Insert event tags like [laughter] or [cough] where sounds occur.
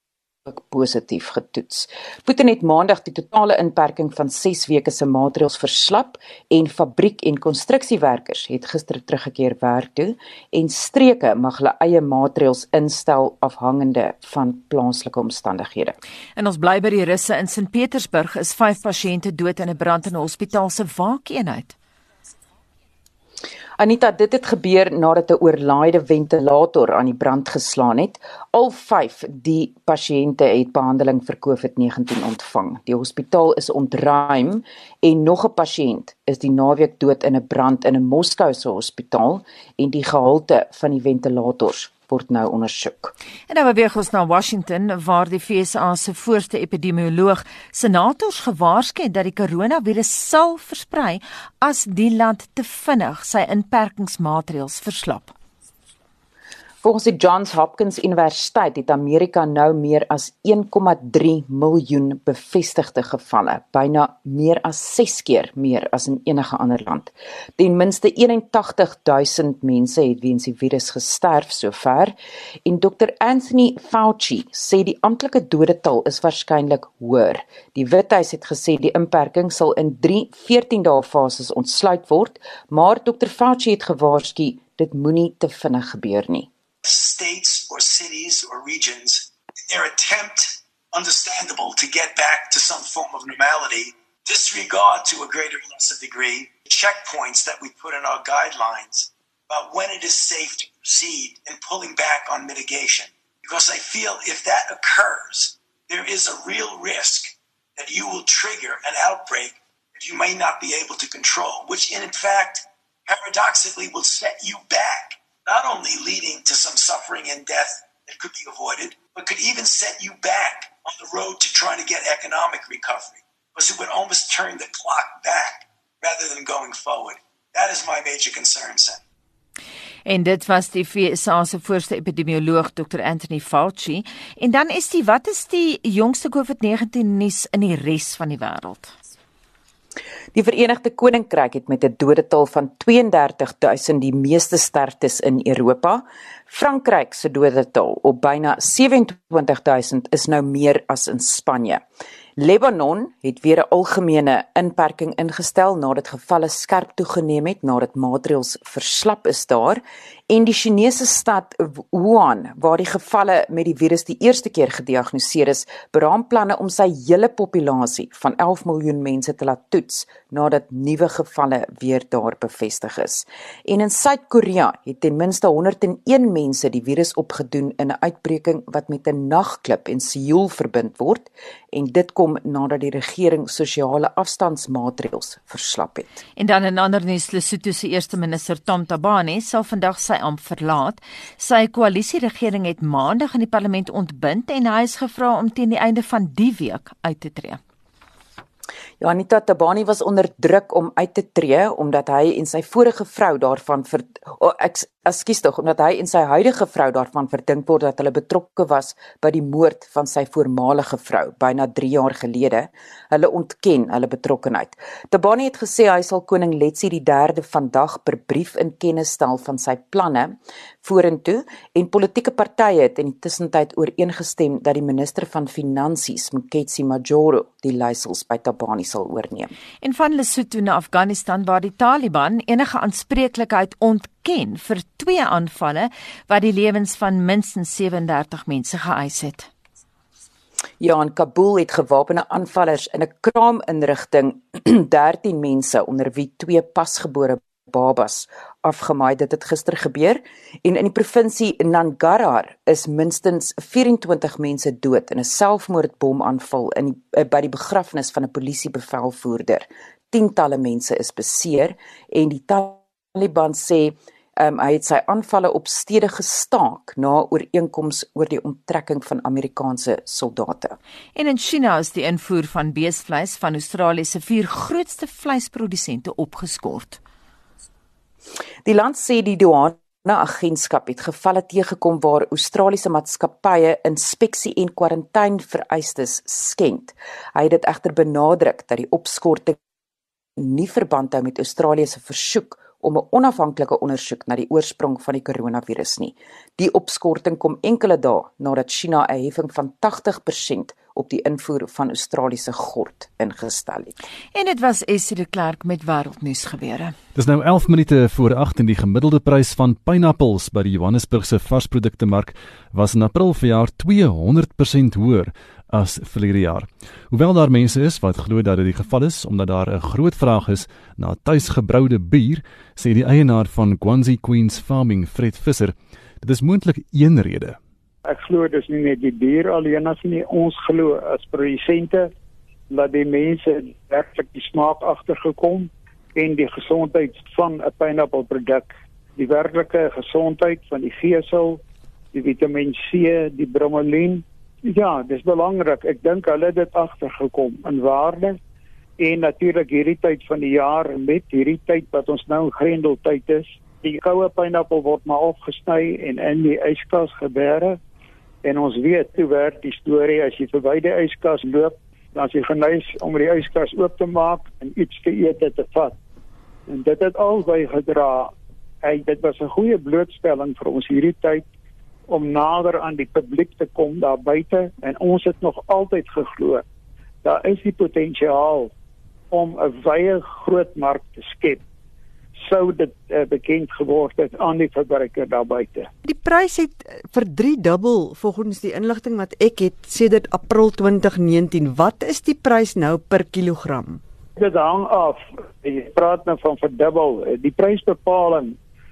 ook positief getoets. Putin het maandag die totale inperking van 6 weke se maatreëls verslap en fabriek en konstruksiewerkers het gister teruggekeer werk toe en streke mag hulle eie maatreëls instel afhangende van plaaslike omstandighede. En ons bly by die russe in Sint Petersburg is 5 pasiënte dood in 'n brand in 'n hospitaal se waakeenheid. Anita, dit het gebeur nadat 'n oorlaaide ventilator aan die brand geslaan het. Al 5 die pasiënte het behandeling vir COVID-19 ontvang. Die hospitaal is ontruim en nog 'n pasiënt is die naweek dood in 'n brand in 'n Moskou se hospitaal en die gehalte van die ventilators word nou ondersoek. En nou beweeg ons na Washington waar die FSA se voorste epidemioloog senators gewaarsku het dat die koronavirus sal versprei as die land te vinnig sy inperkingsmaatreëls verslap. Volgens die Johns Hopkins Universiteit het Amerika nou meer as 1,3 miljoen bevestigde gevalle, byna meer as 6 keer meer as in enige ander land. Ten minste 81000 mense het weens die virus gesterf sover en Dr Anthony Fauci sê die amptelike dodetal is waarskynlik hoër. Die Withuis het gesê die inperking sal in 3 14 dae fases ontsluit word, maar Dr Fauci het gewaarsku dit moenie te vinnig gebeur nie. States or cities or regions in their attempt, understandable, to get back to some form of normality, disregard to a greater or lesser degree checkpoints that we put in our guidelines about when it is safe to proceed and pulling back on mitigation. Because I feel if that occurs, there is a real risk that you will trigger an outbreak that you may not be able to control, which in fact, paradoxically, will set you back not only leading to some suffering and death that could be avoided, but could even set you back on the road to trying to get economic recovery. Because it would almost turn the clock back rather than going forward. That is my major concern, Sen. En dit was die FSA se voorste epidemioloog Dr Anthony Fauci. En dan is die wat is die jongste COVID-19 nuus in die res van die wêreld? Die Verenigde Koninkryk het met 'n dodetal van 32000 die meeste sterftes in Europa. Frankryk se dodetal op byna 27000 is nou meer as in Spanje. Lebanon het weer 'n algemene inperking ingestel nadat gevalle skerp toegeneem het nadat maatreëls verslap is daar en die Chinese stad Wuhan waar die gevalle met die virus die eerste keer gediagnoseer is, beraam planne om sy hele populasie van 11 miljoen mense te laat toets nadat nuwe gevalle weer daar bevestig is. En in Suid-Korea het ten minste 101 mense die virus opgedoen in 'n uitbreking wat met 'n nagklub in Seoul verbind word en dit kom nadat die regering sosiale afstandsmaatreëls verslap het. En dan in ander nuus, Lesotho se eerste minister Tom Tabane sal vandag sy amp verlaat. Sy koalisieregering het maandag in die parlement ontbind en hy is gevra om teen die einde van die week uit te tree. Ja, Anita Tabani was onder druk om uit te tree omdat hy en sy vorige vrou daarvan ver oh, ek Ekskuus tog omdat hy en sy huidige vrou daarvan verdink word dat hulle betrokke was by die moord van sy voormalige vrou byna 3 jaar gelede. Hulle ontken hulle betrokkeheid. Tabani het gesê hy sal koning Letsie die 3de vandag per brief in kennis stel van sy planne vorentoe en politieke partye het in die tussentyd ooreengestem dat die minister van finansies, Mketsi Majoro, die leiersels by Tabani sal oorneem. En van Lesotho na Afghanistan waar die Taliban enige aanspreeklikheid ont ken vir twee aanvalle wat die lewens van minstens 37 mense geëis het. Ja, in Kabul het gewapende aanvallers in 'n kraaminrigting [clears throat] 13 mense onder wie twee pasgebore babas afgemaai. Dit het gister gebeur en in die provinsie Nangarhar is minstens 24 mense dood in 'n selfmoordbomaanval in die, eh, by die begrafnis van 'n polisiebevelvoerder. Tientalle mense is beseer en die Taliban sê Um, hy het sy aanvalle op stede gestaak na ooreenkoms oor die onttrekking van Amerikaanse soldate. En in China is die invoer van beesvleis van Australië se vier grootste vleisprodusente opgeskort. Die land sê die douane agentskap het gevalle teëgekom waar Australiese maatskappye inspeksie en kwarantyne vereistes skend. Hy het dit egter benadruk dat die opskorting nie verband hou met Australië se versoek om 'n onafhanklike ondersoek na die oorsprong van die koronavirus nie. Die opskorting kom enkele dae nadat China 'n heffing van 80% op die invoer van Australiese gort ingestel het. En dit was Essie de Klerk met wêreldnuus gebeure. Dis nou 11 minute voor 8 en die gemiddelde prys van pineappels by die Johannesburgse varsprodukte mark was in April verjaar 200% hoër as verlede jaar. Hoewel daar mense is wat glo dat dit die geval is omdat daar 'n groot vraag is na tuisgebroude bier, sê die eienaar van Guanzi Queens Farming, Fred Visser, dit is moontlik een rede. Ek glo dis nie net die bier alleen as nie, ons glo as produsente dat die mense werklik die smaak agtergekom en die gesondheid van 'n pineappelproduk, die werklike gesondheid van die vesel, die Vitamiin C, die bromelain. Ja, dis belangrik. Ek dink hulle het dit agtergekom in waarde en natuurlik hierdie tyd van die jaar met hierdie tyd wat ons nou in grendeltyd is, Die koue pineappel word maar opgesny en in die yskas geberg en ons weet hoe werk die storie as jy verby die yskas loop dan as jy geneig om die yskas oop te maak en iets te eet te vat. En dit het albei gedra. Hey, dit was 'n goeie blootstelling vir ons hierdie tyd om nader aan die publiek te kom daar buite en ons het nog altyd geglo daar is die potensiaal om 'n wye groot mark te skep sou dit uh, bekend geword het aan die verbruiker daar buite. Die prys het eh, vir 3 dubbel volgens die inligting wat ek het sedert April 2019. Wat is die prys nou per kilogram? Dit hang af. Jy praat nou van verdubbel. Die prysbepaling